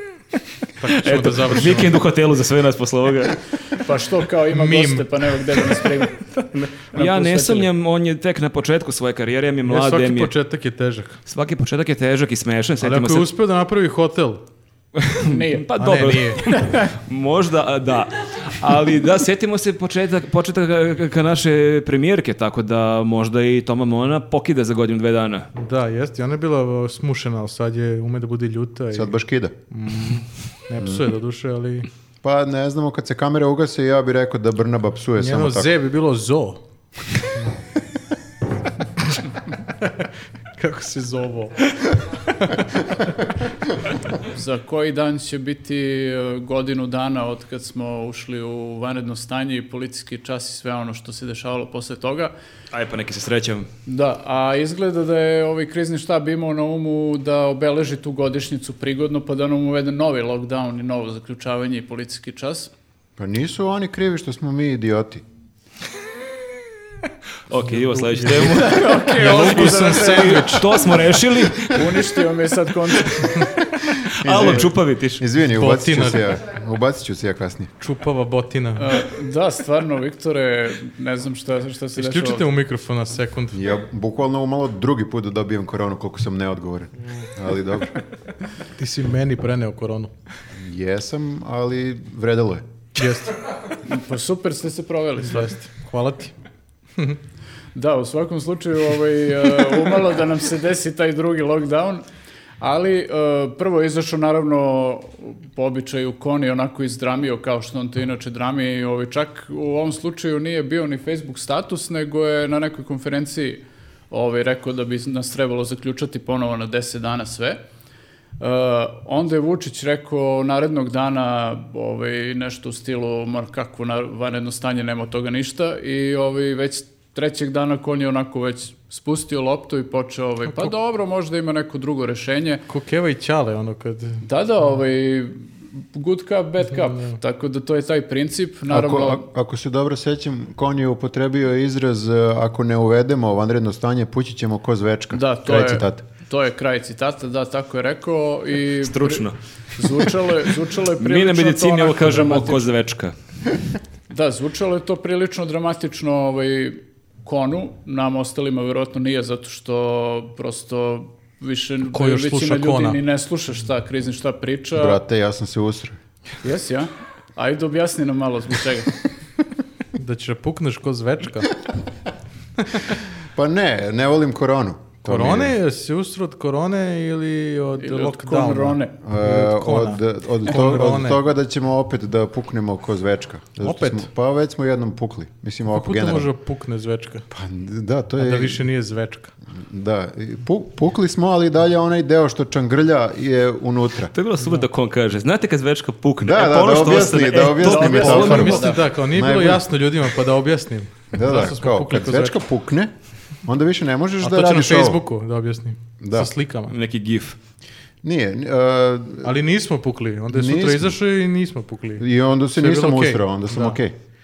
Tako ćemo da završimo. Vikend u hotelu za sve nas posle ovoga. Pa što kao ima Mim. goste, pa nema gde da nas primi. ja ne Napustili. sumnjam, on je tek na početku svoje karijere, mi je Ja, mlad, em E, svaki je- početak je težak. Svaki početak je težak i smešan, Ali setimo ako se. je uspio da napravi hotel, Nije. Pa a dobro, ne, nije. možda a, da. Ali da, setimo se početak, početak ka, ka naše premijerke, tako da možda i Toma Mona pokida za godinu, dve dana. Da, jeste. i Ona je bila o, smušena, ali sad je ume da bude ljuta i Sad Mm. baš kida. ne psuje do duše, ali Pa ne znamo, kad se kamere ugase, ja bih rekao da Brnaba psuje njeno samo tako. Z bi bilo zo. Kako se zovo? Za koji dan će biti e, godinu dana od kad smo ušli u vanredno stanje i policijski čas i sve ono što se dešavalo posle toga. Aj pa neki se srećam. Da, a izgleda da je ovaj krizni štab imao na umu da obeleži tu godišnjicu prigodno, pa da nam uvede novi lockdown i novo zaključavanje i policijski čas. Pa nisu oni krivi što smo mi idioti. Ok, idemo sledeću temu. E, Lupio sam sandvič. to smo rešili, Uništio me sad koncept. alo čupavi tiš. Izvini, ubacit ću Botina. se ja. Ubacit ću se ja kasnije. Čupava botina. Da, stvarno, Viktore, ne znam šta, šta se dešava. Isključite mu mikrofon na sekund. Ja bukvalno malo drugi put da dobijem koronu koliko sam neodgovoren. Ali dobro. Ti si meni preneo koronu. Jesam, ali vredelo je. Jeste, Pa super ste se proveli. jeste. Hvala ti. Da, u svakom slučaju ovaj, e, umalo da nam se desi taj drugi lockdown, ali e, prvo je izašao naravno po običaju Koni onako izdramio kao što on to inače drami i ovaj, čak u ovom slučaju nije bio ni Facebook status nego je na nekoj konferenciji ovaj, rekao da bi nas trebalo zaključati ponovo na 10 dana sve. Uh, onda je Vučić rekao narednog dana ovaj, nešto u stilu ma kako na, vanredno stanje nema od toga ništa i ovaj, već trećeg dana kon je onako već spustio loptu i počeo ovaj, pa dobro možda ima neko drugo rešenje Ko keva i ćale, ono kad... da da ovaj, good cup bad cup tako da to je taj princip naravno Ako, a- ako se dobro sećam, Kon je upotrebio izraz e, ako ne uvedemo vanredno stanje, pući ćemo ko zvečka. da to Kraj je citata. to je kraj citata da tako je rekao i Stručno. pri- zvučalo je zvučalo je Mi na prilično to medicini ovo onako kažemo dramatično. ko zvečka. Da, zvučalo je to prilično dramatično ovaj, konu, nam ostalima verovatno nije, zato što prosto više Ko još većina sluša ljudi Kona? ni ne sluša šta krizni šta priča. Brate, ja sam se usrao. Jesi, a? Ajde objasni nam malo zbog čega. Da ćeš da pukneš ko zvečka. Pa ne, ne volim koronu. To mi je- korone? Jel si usro od korone ili od Ili od lockdowna? korone. Ili E, od kona? od, od, to, od Korone. toga da ćemo opet da puknemo ko zvečka. Zato što Opet? Pa Smo, pa već smo jednom pukli. Mislim ovako Puta generalno. može pukne zvečka. Pa da, to je... Da više nije zvečka. Da, i pu- pukli smo, ali dalje onaj deo što čangrlja je unutra. To je bilo super da on kaže. Znate kad zvečka pukne? Da, e, da, pa ono da što objasni, ostane, da e, to objasni mi je metaforu. Ali ono- Prvo. mislim da, kao nije bilo Najbolje. jasno ljudima pa da objasnim. Da, da, Zašto smo kao pukli kad ko zvečka zvečka. pukne, onda više ne možeš da A to ću na radiš ovo. Facebooku da objasnim. Da. Sa slikama. Neki gif. Nije, n- e, Ali nismo pukli. Onda je Nismo. sutra izašao i nismo pukli. i onda se Sve je nisam bilo okej. usrao, onda sam Da. okej.